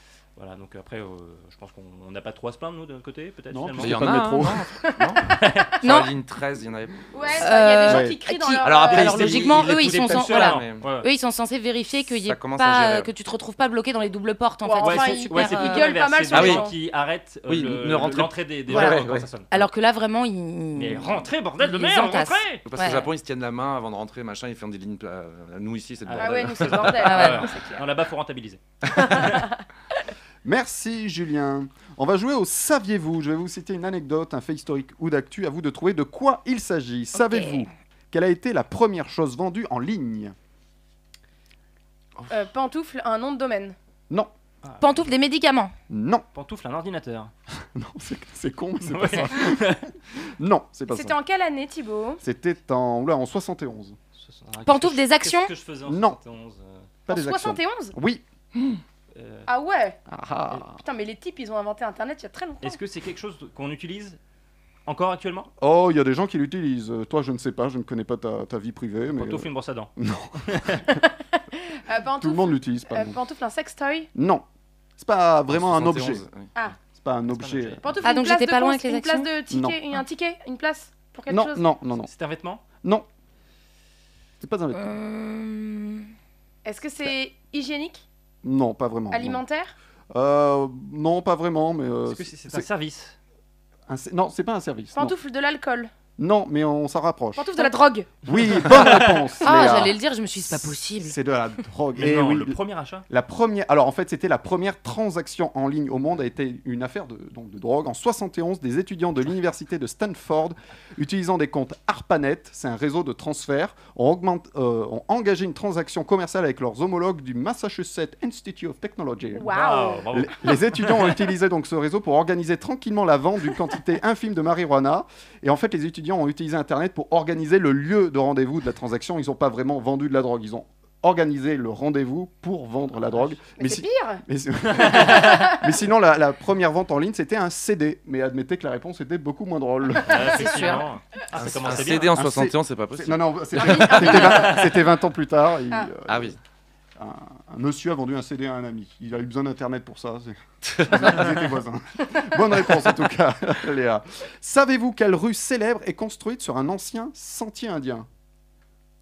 Voilà, donc après, euh, je pense qu'on on n'a pas trop à se plaindre, nous, de notre côté, peut-être Non, finalement. puisque- Il y en pas a, de hein, métro. non Sur Non. la ligne 13, il y en avait. Ouais, il y a des gens Euh, qui crient qui- dans leur. Alors après, euh, ils alors, étaient- logiquement, eux, étaient ils sont pas sans- sûrs, voilà. mais- Ouais. Eux, ils sont censés vérifier qu'il y ait Ça commence à pas, gérer. euh, que tu te retrouves pas bloqué dans les doubles portes en Ouais, fait. Ouais, enfin, c'est Ils sont il- ouais, super, c'est euh, plutôt gueulent pas l'inverse, mal c'est sur des les gens gens. qui arrêtent euh, Oui, le- ne rentrez- l'entrée des, des Voilà. gens Ouais, quand ouais. ça sonne. Alors que là, vraiment, ils. Mais rentrez, bordel de Mmh. Ils merde, entassent. rentrez Parce Ouais. qu'au Japon, ils se tiennent la main avant de rentrer, machin, ils font des lignes. euh, nous ici, c'est le Ah bordel. ouais, nous c'est le bordel. Ah ouais. non, c'est clair. Non, là-bas, faut rentabiliser. Merci Julien. On va jouer au Saviez-vous. Je vais vous citer une anecdote, un fait historique ou d'actu. À vous de trouver de quoi il s'agit. Savez-vous quelle a été la première chose vendue en ligne Euh, Pantoufle, un nom de domaine. Non, Pantoufle, des médicaments. non, Pantoufle, un ordinateur. non, c'est- c'est con, mais c'est Ouais. pas ça. Non, c'est pas C'était ça. en quelle année, Thibaut C'était en, oula, en 71. Pantoufles, des actions Qu'est-ce que je faisais en Non. 71, euh, Pas En des actions. 71 Oui. euh, Ah ouais Ah, ah. Putain, mais les types, ils ont inventé Internet il y a très longtemps. Est-ce que c'est quelque chose qu'on utilise encore actuellement Oh, il y a des gens qui l'utilisent. Euh, Toi, je ne sais pas, je ne connais pas ta, ta vie privée, mais Pantoufle, une brosse à dents. Euh, euh, tout le pantoufle, monde l'utilise. Pas euh, pantoufle, un sextoy Non, c'est pas vraiment un objet. 71, oui. C'est pas un C'est pas un objet. objet. Pantoufle, Ah, une donc place j'étais de pas loin cons- avec les Une place de Non. ticket, une- un ticket, une place pour quelque Non, chose non, non, non, C'est un vêtement non. C'est pas un vêtement. Euh, Est-ce que c'est hygiénique Non, pas vraiment. non. Alimentaire Euh, non, pas vraiment, mais euh, Est-ce que c'est c'est un c'est service un se- non, c'est pas un service. Non, Pantoufle, de l'alcool Non, mais on s'en rapproche. Pantoufle, de la drogue Oui, bonne réponse. Ah, Léa. j'allais le dire, je me suis dit, c'est pas possible. euh, C'est de la drogue. Mais Eh non, oui, le premier achat la première. Alors en fait, c'était la première transaction en ligne au monde a été une affaire de donc de drogue en 71 des étudiants de l'université de Stanford utilisant des comptes ARPANET, c'est un réseau de transfert, ont, augmente- euh, ont engagé une transaction commerciale avec leurs homologues du Massachusetts Institute of Technology. Waouh Oh. bravo. Les- Les étudiants ont utilisé donc ce réseau pour organiser tranquillement la vente d'une quantité infime de marijuana. Et en fait, les étudiants ont utilisé Internet pour organiser le lieu de rendez-vous de la transaction. Ils n'ont pas vraiment vendu de la drogue. Ils ont organisé le rendez-vous pour vendre la drogue. Mais c'est si- pire mais si- mais sinon, la, la première vente en ligne, c'était un CD. Mais admettez que la réponse était beaucoup moins drôle. Ah, c'est effectivement. Un Ah, ça un commençait bien. CD en Un 71, c'est pas C'est- possible. Non, non, Ah, c'était c'était 20, c'était 20 ans plus tard. Il, Ah. euh, Ah oui. un, un monsieur a vendu un CD à un ami. Il a eu besoin d'Internet pour ça. c'est- Ils étaient voisins. Bonne réponse en tout cas, Léa. Savez-vous quelle rue célèbre est construite sur un ancien sentier indien